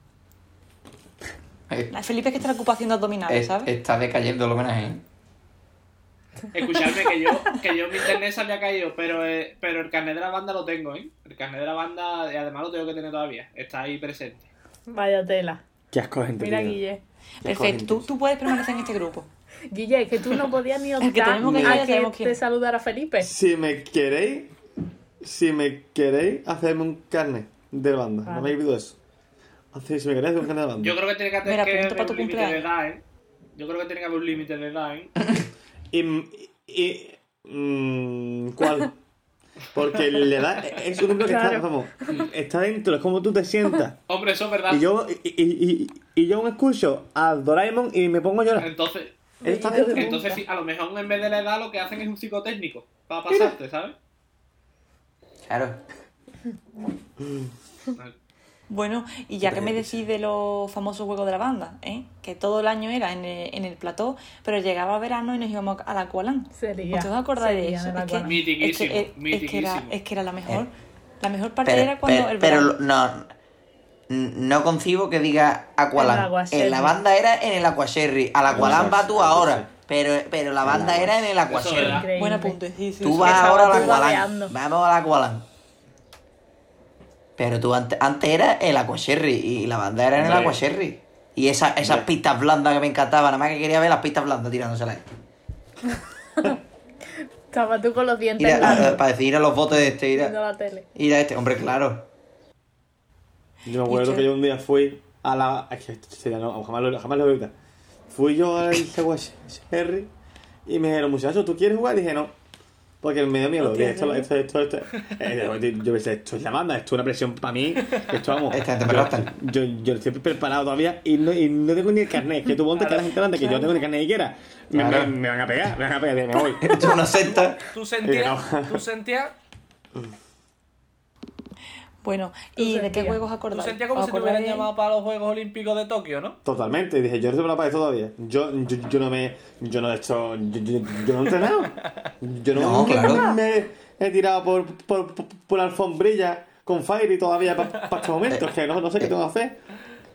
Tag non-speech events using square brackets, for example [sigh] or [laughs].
Eh, La Felipe es que está ocupada haciendo abdominales, es- ¿sabes? Está decayendo el homenaje. ¿eh? Escuchadme que [laughs] yo, que yo mi internet se había caído, pero, eh, pero el carnet de la banda lo tengo, ¿eh? El carnet de la banda, y además lo tengo que tener todavía, está ahí presente. Vaya tela. Qué asco, gente. Mira, tío. Guille. Perfecto, tú, tú puedes permanecer en este grupo. Guille, es que tú no podías [laughs] ni que optar tenemos que a callar, que tenemos que ir. te saludara Felipe. Si me queréis, si me queréis, hacedme un carne de banda. No me Vale. olvido eso. Haced- Si me queréis, hacedme un carne de banda. Yo creo que tiene que haber Mira, que apunto haber para tu un límite de cumpleaños. edad, ¿eh? Yo creo que tiene que haber un límite de edad, ¿eh? Y, y- mm, ¿Cuál? Porque la edad es un número que está, Claro. vamos, está dentro, es como tú te sientas. Hombre, eso es verdad. Y yo, y, y, y, y yo aún escucho a Doraemon y me pongo a llorar. Entonces, Está Guille, dentro. entonces sí, a lo mejor en vez de la edad lo que hacen es un psicotécnico, para pasarte, ¿sabes? Claro. Bueno, y ya que me decís de los famosos juegos de la banda, ¿eh? que todo el año era en el, en el plató, pero llegaba verano y nos íbamos a la Coalán. Sería. ¿Os acordáis de sería eso? la Es que, Guarán. es, Mitiquísimo, que, es- es que era, mitiquísimo. es que era la Eh. mejor. La mejor parte Pero, era cuando pero- el pero verano. lo- no, no concibo que diga En el Aqualan. Aquacherry. En la banda era en el Aquacherry. Al Aqualan va tú ahora. Pero, pero la banda era en el Eso Aquacherry. era. Increíble. Buen apunte, sí, sí. Tú sí. vas estaba ahora al tú Aqualan. babeando. Vamos al Aqualan. Pero tú antes, antes era el Aquacherry y la banda era en el Hombre. Aquacherry. Y esa- esas pistas blandas que me encantaban, nada más que quería ver las pistas blandas tirándoselas. Estaba tú con los Ir dientes a- largos para decir ir a los botes de este, ir viendo a, la tele. ir a este. Hombre, claro. Yo me acuerdo que yo un día fui a la. Es que esto sería- no, jamás lo, jamás lo voy a olvidar. Fui yo al Cherry y me dijeron, muchachos, ¿tú quieres jugar? Y dije, no. Porque me dio miedo. Dije, esto, esto, esto, esto. eh, Yo pensé, esto es la banda, esto es una presión para mí. Esto [laughs] vamos. Esta gente me yo, rota. yo, yo estoy preparado todavía y no, y no tengo ni el carnet. Que tú ponte que la gente delante, que yo no tengo ni el carnet siquiera. Me, me, Claro. me van a pegar, me van a pegar, me voy. Esto es una secta. Tú sentías, no. tú sentías, Bueno, Tú ¿y de qué sentías- juegos tú acordáis? sentías como ¿Os si te hubieran acordáis? llamado para los Juegos Olímpicos de Tokio, ¿no? Totalmente, dije, yo no estoy preparado para esto todavía. Yo, yo, yo no me. Yo no he hecho. Yo, yo- yo no he entrenado. Yo no, No, claro. me he tirado por, por, por, por la alfombrilla con Fire y todavía para estos momentos, que no, no sé qué tengo que hacer.